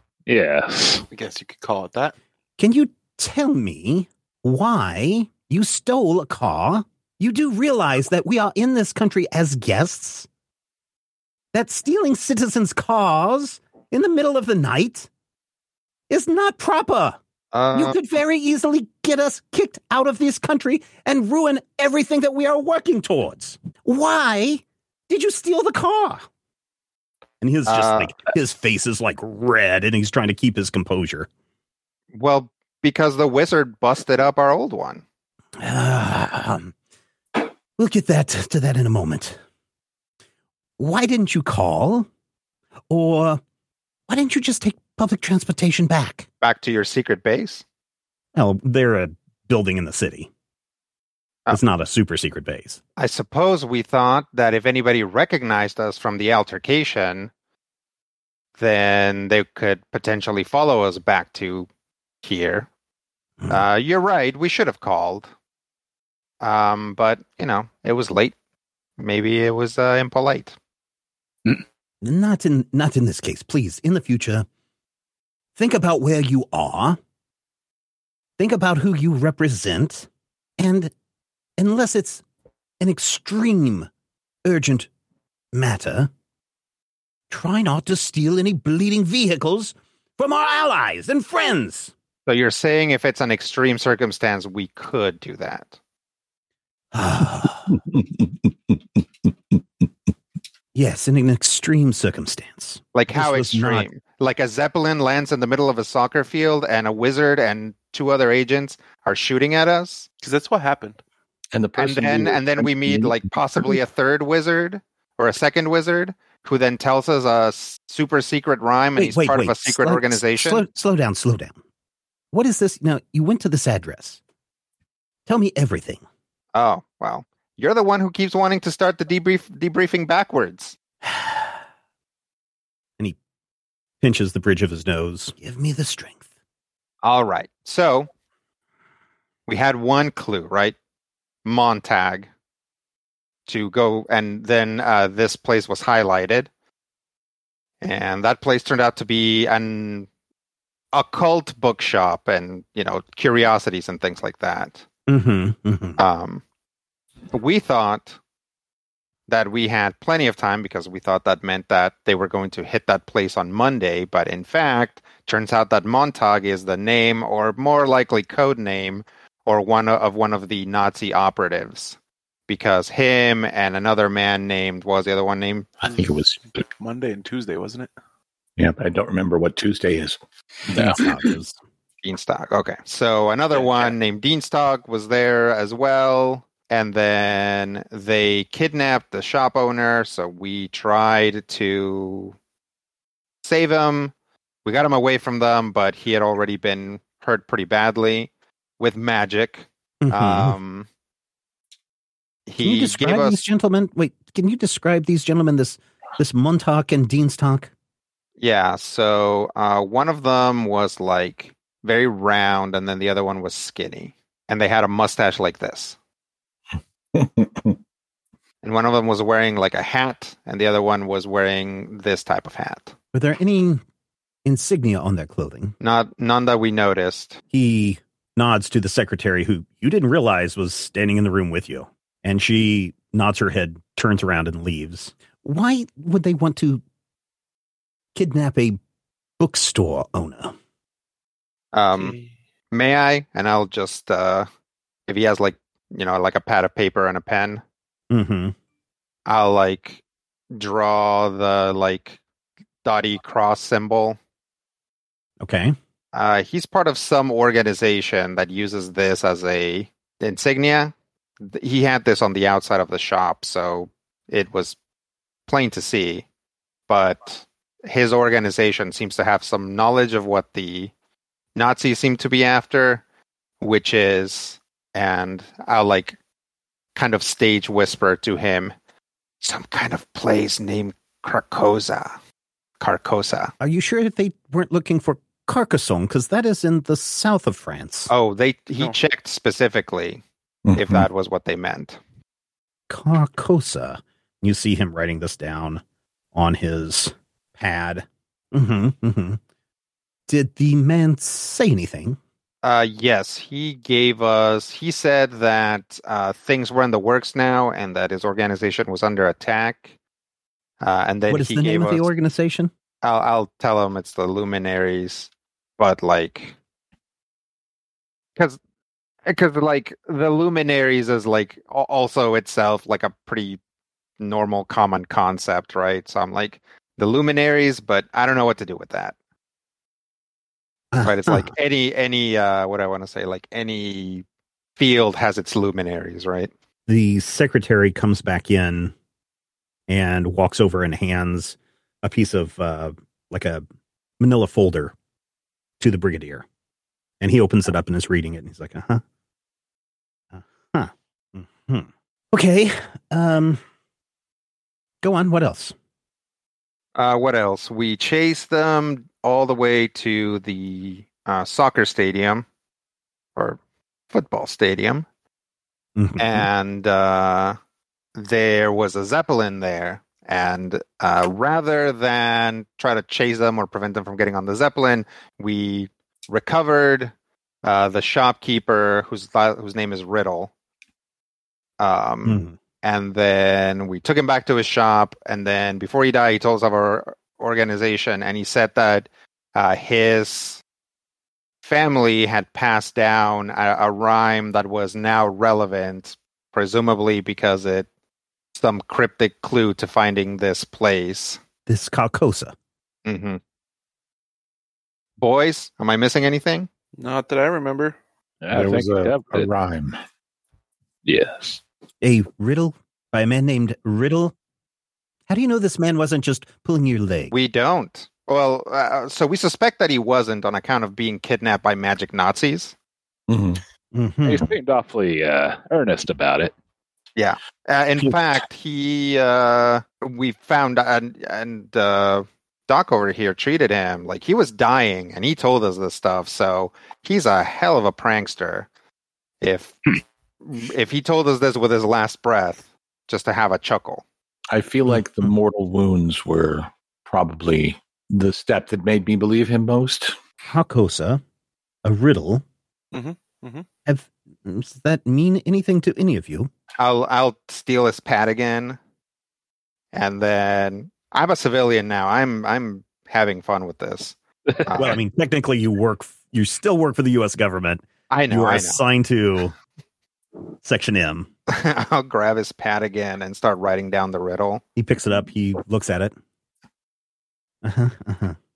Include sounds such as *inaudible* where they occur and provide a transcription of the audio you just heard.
Yes. I guess you could call it that. Can you tell me why you stole a car? You do realize that we are in this country as guests? That stealing citizens' cars in the middle of the night is not proper. Uh, you could very easily get us kicked out of this country and ruin everything that we are working towards. Why did you steal the car? And his just Uh, like his face is like red and he's trying to keep his composure. well, because the wizard busted up our old one. *sighs* Um, we'll get that to that in a moment. Why didn't you call? Or why didn't you just take public transportation back? Back to your secret base. Well, they're a building in the city. Oh. It's not a super secret base. I suppose we thought that if anybody recognized us from the altercation, then they could potentially follow us back to here. Hmm. Uh, you're right. We should have called. Um, but you know, it was late. Maybe it was uh, impolite. Not in not in this case, please. In the future, think about where you are. Think about who you represent, and unless it's an extreme urgent matter, try not to steal any bleeding vehicles from our allies and friends. So you're saying if it's an extreme circumstance, we could do that. *sighs* *laughs* yes, in an extreme circumstance. Like This how was not- extreme? Like a zeppelin lands in the middle of a soccer field, and a wizard and two other agents are shooting at us, Because that's what happened. And the and person then and then we meet like possibly a third wizard or a second wizard who then tells us a super secret rhyme, and he's part of a secret slow- organization. Slow, slow down, slow down. What is this? Now, you went to this address. Tell me everything. Oh well, you're the one who keeps wanting to start the debrief debriefing backwards. *sighs* and he pinches the bridge of his nose. Give me the strength. All right. So we had one clue, right? Montag to go, and then uh, this place was highlighted, and that place turned out to be an occult bookshop, and you know curiosities and things like that. Mm-hmm, mm-hmm. Um, we thought that we had plenty of time because we thought that meant that they were going to hit that place on Monday. But in fact, turns out that Montag is the name, or more likely code name, or one of one of the Nazi operatives. Because him and another man named what was the other one named? I think it was. Monday and Tuesday, wasn't it? Yeah, but I don't remember what Tuesday is. No. Dienstag is- Deanstock. Okay. So another one named Deanstock was there as well. And then they kidnapped the shop owner. So we tried to save him. We got him away from them, but he had already been hurt pretty badly with magic. Mhm. Um, can you describe us these gentlemen? Wait, can you describe these gentlemen? This this Montauk and Dienstock. Yeah, so uh, one of them was like very round, and then the other one was skinny, and they had a mustache like this. *laughs* And one of them was wearing like a hat, and the other one was wearing this type of hat. Were there any insignia on their clothing? Not none that we noticed. He nods to the secretary, who you didn't realize was standing in the room with you, and she nods her head, turns around, and leaves. Why would they want to kidnap a bookstore owner? Um, may I? And I'll just uh, if he has like you know like a pad of paper and a pen, Mm-hmm. I'll like draw the like dotty cross symbol Okay. Uh, he's part of some organization that uses this as a insignia. He had this on the outside of the shop, so it was plain to see. But his organization seems to have some knowledge of what the Nazis seem to be after, which is, and I'll like kind of stage whisper to him, some kind of place named Carcosa. Carcosa. Are you sure that they weren't looking for Carcassonne? Because that is in the south of France. Oh, they he No. checked specifically Mm-hmm. if that was what they meant. Carcosa. You see him writing this down on his pad. Mm-hmm, mm-hmm. Did the man say anything? Uh, yes, he gave us. He said that uh, things were in the works now, and that his organization was under attack. Uh, and then what is he the name of the organization? I'll, I'll tell him it's the Luminaries, but like, because because like the Luminaries is like also itself like a pretty normal common concept, right? So I'm like the Luminaries, but I don't know what to do with that. *laughs* right? It's like any any uh what i want to say like any field has its luminaries right? The secretary comes back in and walks over and hands a piece of uh, like a manila folder to the brigadier. And he opens it up and is reading it and he's like uh-huh. Uh-huh. Hmm okay um go on what else? Uh what else? We chase them all the way to the uh soccer stadium or football stadium Mhm. and uh there was a zeppelin there and uh rather than try to chase them or prevent them from getting on the zeppelin we recovered uh the shopkeeper whose whose name is riddle um Mhm. and then we took him back to his shop and then before he died he told us of our organization and he said that uh, his family had passed down a, a rhyme that was now relevant presumably because it some cryptic clue to finding this place this Carcosa. hmm boys am i missing anything Not that I remember. I there think was we a, a rhyme. Yes. a riddle by a man named Riddle. How do you know this man wasn't just pulling your leg? we don't well uh, so we suspect that he wasn't on account of being kidnapped by magic nazis Mhm. Mhm. He seemed awfully uh, earnest about it. Uh, in fact, he uh, we found and and uh, Doc over here treated him like he was dying, and he told us this stuff. So he's a hell of a prankster. If *clears throat* if he told us this with his last breath, just to have a chuckle. I feel like the Mhm. mortal wounds were probably the step that made me believe him most. Carcosa, a riddle. Mhm, mhm. Have does that mean anything to any of you? I'll I'll steal his pad again, and then I'm a civilian now. I'm I'm having fun with this. Uh, Well, I mean, technically, you work. f- You still work for the U.S. government. I know. you are I know. assigned to Section M. *laughs* I'll grab his pad again and start writing down the riddle. He picks it up. He looks at it. Uh-huh, *laughs* uh-huh.